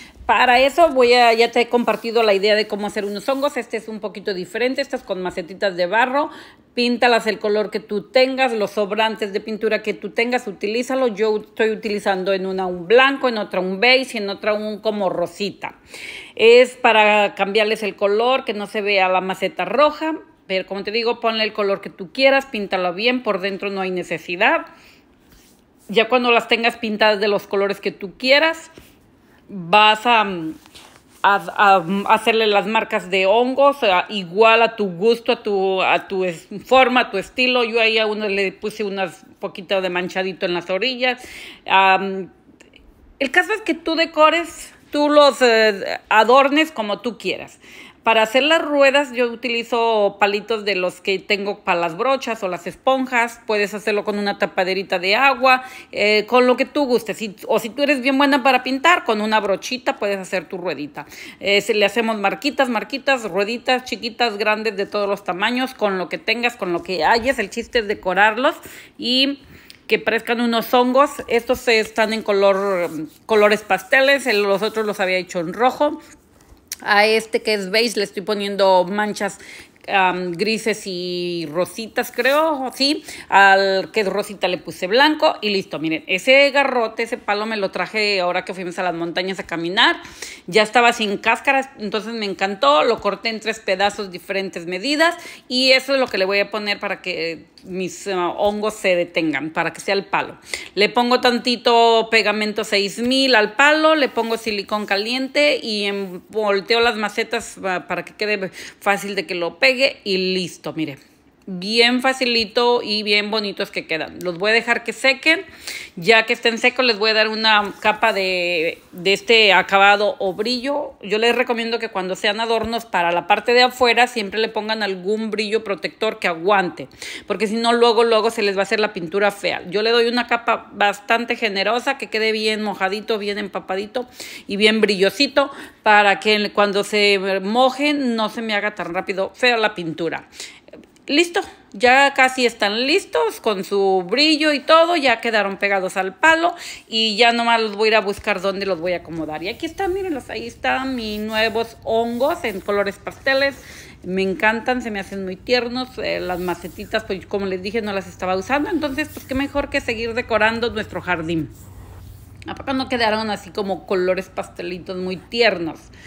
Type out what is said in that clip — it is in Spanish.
para eso voy a, ya te he compartido la idea de cómo hacer unos hongos. Este es un poquito diferente, estas con macetitas de barro. Píntalas el color que tú tengas, los sobrantes de pintura que tú tengas, utilízalo. Yo estoy utilizando en una un blanco, en otra un beige y en otra un como rosita. Es para cambiarles el color, que no se vea la maceta roja pero como te digo, ponle el color que tú quieras, píntalo bien, por dentro no hay necesidad. Ya cuando las tengas pintadas de los colores que tú quieras, vas a, hacerle las marcas de hongos igual a tu gusto, a tu, a tu forma, a tu estilo. Yo ahí a uno le puse unas poquito de manchadito en las orillas. el caso es que tú decores, tú los eh, adornes como tú quieras. Para hacer las ruedas yo utilizo palitos de los que tengo para las brochas o las esponjas. Puedes hacerlo con una tapaderita de agua, eh, con lo que tú gustes. o si tú eres bien buena para pintar, con una brochita puedes hacer tu ruedita. Eh, le hacemos marquitas, marquitas, rueditas chiquitas, grandes, de todos los tamaños, con lo que tengas, con lo que hayas. El chiste es decorarlos y que parezcan unos hongos. Estos están en color, colores pasteles, los otros los había hecho en rojo. A este que es beige le estoy poniendo manchas grises y rositas, creo, sí. Al que es rosita le puse blanco y listo. Miren, ese garrote, ese palo me lo traje ahora que fuimos a las montañas a caminar. Ya estaba sin cáscaras, entonces me encantó. Lo corté en tres pedazos, diferentes medidas. Y eso es lo que le voy a poner para que mis uh, hongos se detengan, para que sea el palo. Le pongo tantito pegamento 6000 al palo, le pongo silicón caliente y volteo las macetas uh, para que quede fácil de que lo pegue y listo, mire. Bien facilito y bien bonitos que quedan. Los voy a dejar que sequen. Ya que estén secos les voy a dar una capa de, de este acabado o brillo. Yo les recomiendo que cuando sean adornos para la parte de afuera siempre le pongan algún brillo protector que aguante. Porque si no luego luego se les va a hacer la pintura fea. Yo le doy una capa bastante generosa que quede bien mojadito, bien empapadito y bien brillosito para que cuando se mojen no se me haga tan rápido fea la pintura. Listo, ya casi están listos con su brillo y todo, ya quedaron pegados al palo y ya nomás los voy a ir a buscar dónde los voy a acomodar. Y aquí están, mírenlos, ahí están mis nuevos hongos en colores pasteles. Me encantan, se me hacen muy tiernos. Eh, las macetitas, pues como les dije, no las estaba usando. Entonces, pues qué mejor que seguir decorando nuestro jardín. Aparte no quedaron así como colores pastelitos muy tiernos.